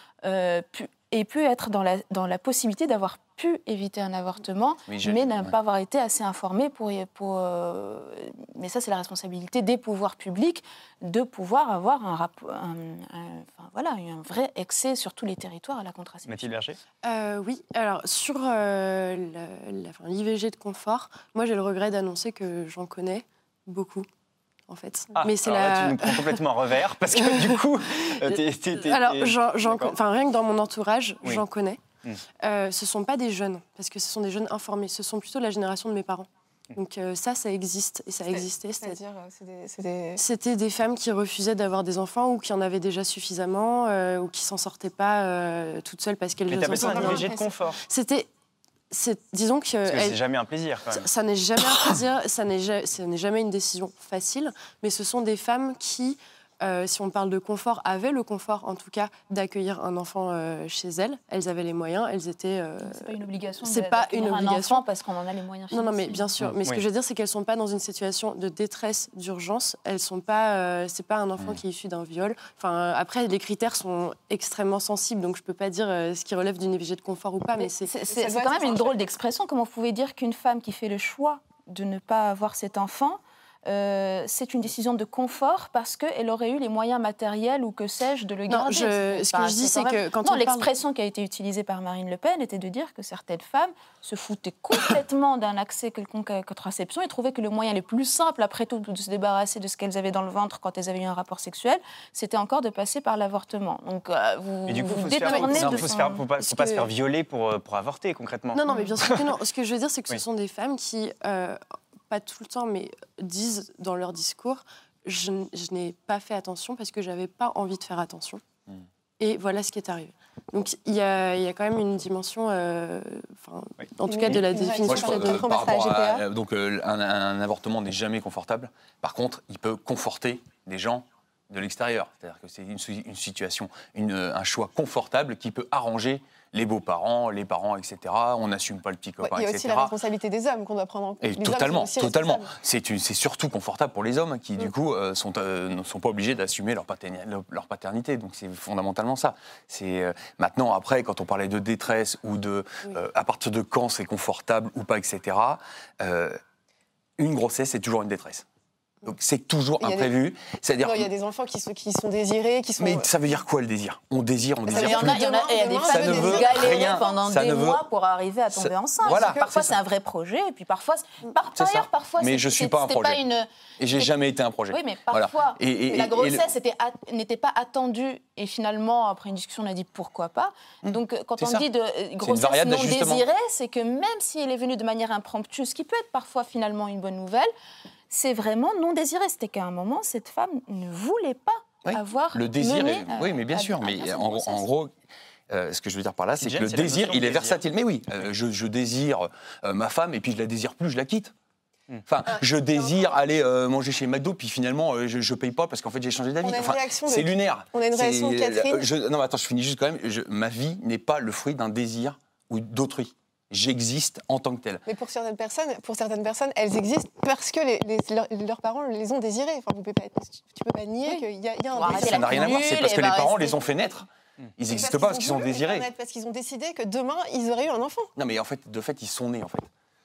pu- aient pu être dans la, dans la possibilité d'avoir pu éviter un avortement, Mais n'a ouais. pas avoir été assez informées pour... euh, mais ça, c'est la responsabilité des pouvoirs publics de pouvoir avoir un, rapport, un, un- enfin, voilà, un vrai excès sur tous les territoires à la contraception. Mathilde Berger Euh, oui, alors sur euh, l'IVG de confort, moi j'ai le regret d'annoncer que j'en connais beaucoup, en fait. Ah, Mais c'est la. tu nous prends complètement en revers parce que du coup, euh, t'es- t'es- t'es- Alors, t'es- j'en- j'en- D'accord. enfin, rien que dans mon entourage, Oui. j'en connais. Mm. Euh, ce ne sont pas des jeunes, parce que ce sont des jeunes informés. Ce sont plutôt la génération de mes parents. Donc euh, ça, ça existe et ça a existé. c'est- C'est-à-dire, euh, c'est des- c'est des- C'était des femmes qui refusaient d'avoir des enfants ou qui en avaient déjà suffisamment euh, ou qui s'en sortaient pas euh, toutes seules parce qu'elles Mais t'appelles ça un de confort C'était, disons que, que c'est jamais un plaisir quand ça, même. ça n'est jamais un plaisir, ça n'est, ja- ça n'est jamais une décision facile, mais ce sont des femmes qui, euh, si on parle de confort, avaient le confort en tout cas d'accueillir un enfant euh, chez elles. Elles avaient les moyens, elles étaient. euh, C'est pas une obligation. c'est pas une un obligation. enfant parce qu'on en a les moyens. Non, non, mais bien sûr. Mais ce que je veux dire, c'est qu'elles sont pas dans une situation de détresse, d'urgence. Elles sont pas. euh, c'est pas un enfant qui est issu d'un viol. Enfin, après, les critères sont extrêmement sensibles, donc je peux pas dire euh, ce qui relève d'une IVG de confort ou pas. Mais, Mais c'est. quand même une drôle d'expression. Comment vous pouvez dire qu'une femme qui fait le choix de ne pas avoir cet enfant, euh, c'est une décision de confort parce qu'elle aurait eu les moyens matériels ou que sais-je de le Non, garder je- ce que je dis, c'est même- que quand non, on parle- l'expression qui a été utilisée par Marine Le Pen était de dire que certaines femmes se foutaient complètement d'un accès quelconque à la contraception et trouvaient que le moyen le plus simple, après tout, de se débarrasser de ce qu'elles avaient dans le ventre quand elles avaient eu un rapport sexuel, c'était encore de passer par l'avortement. Donc, euh, vous, Et du coup, vous faut se faire, détournez non, de faut son- faire- faut pas, faut pas se faire violer pour, euh, pour avorter concrètement. Non, non, mais bien sûr que non. Ce que je veux dire, c'est que Oui. ce sont des femmes qui, euh, pas tout le temps, mais disent dans leur discours je, n'ai pas fait attention parce que j'avais pas envie de faire attention. Mm. Et voilà ce qui est arrivé. Donc il y a, il y a quand même une dimension, euh, Oui. en tout cas de la définition. Moi, le euh, par rapport à- donc, euh, un, un avortement n'est jamais confortable. Par contre, il peut conforter des gens de l'extérieur. C'est-à-dire que c'est une, une situation, une, un choix confortable qui peut arranger les beaux-parents, les parents, etc. On n'assume pas le petit Ouais, copain, Il y a aussi etc. la responsabilité des hommes qu'on doit prendre en compte. Et Les totalement, totalement. C'est surtout confortable pour les hommes qui, Mm. du coup, euh, sont, euh, ne sont pas obligés d'assumer leur, paterni- leur- leur paternité. Donc c'est fondamentalement ça. C'est euh, maintenant après, quand on parlait de détresse ou de Oui. à partir de quand c'est confortable ou pas, etc. une grossesse, c'est toujours une détresse. Donc c'est toujours des- imprévu. C'est-à-dire, Il y a des enfants qui, sont- qui sont désirés, qui sont. mais ça veut dire quoi le désir? On désire, on Ça Il y désire en a, il y en a, et il y a des Ça ne veut rien. pendant Ça des ne veut- mois pour arriver à Ça- tomber enceinte. Voilà, parfois c'est un vrai projet, et puis parfois, par, C'est par ailleurs, parfois Mais je suis pas un projet. une. Et j'ai jamais été un projet. Oui, mais Voilà. parfois Et- et- et- la grossesse n'était pas attendue, et finalement après une discussion on a dit pourquoi pas. Donc euh, quand on dit de euh, grossesse non désirée, c'est que même si elle est venue de manière impromptue, ce qui peut être parfois finalement une bonne nouvelle, c'est vraiment non désiré. C'était qu'à un moment cette femme ne voulait pas Oui, avoir Le désir, mené, est- euh, oui, mais bien à- sûr. à Mais en, gros, euh, ce que je veux dire par là, c'est que le désir, il est désir. versatile. Mais oui, euh, je, je désire euh, ma femme et puis je la désire plus, je la quitte. Hmm. Enfin, Ah, je désire aller euh, manger chez McDo, puis finalement, euh, je, je paye pas parce qu'en fait, j'ai changé d'avis. On a une Enfin, de- c'est lunaire. on a une réaction de Catherine. euh, je- non, mais attends, je finis juste quand même. Je- ma vie n'est pas le fruit d'un désir ou d'autrui. J'existe en tant que tel. Mais pour certaines personnes, pour certaines personnes, elles existent parce que les- les- leurs, leurs parents les ont désirées. Enfin, vous pouvez pas, tu peux pas nier Oui. qu'il y, a- il y a un désir. Ça n'a rien à voir, c'est parce que elle les va parents les ont fait naître. Ils n'existent pas parce qu'ils les désirés. faire naître, Parce qu'ils ont décidé que demain, ils auraient eu un enfant. Non, mais en fait, de fait, ils sont nés, en fait.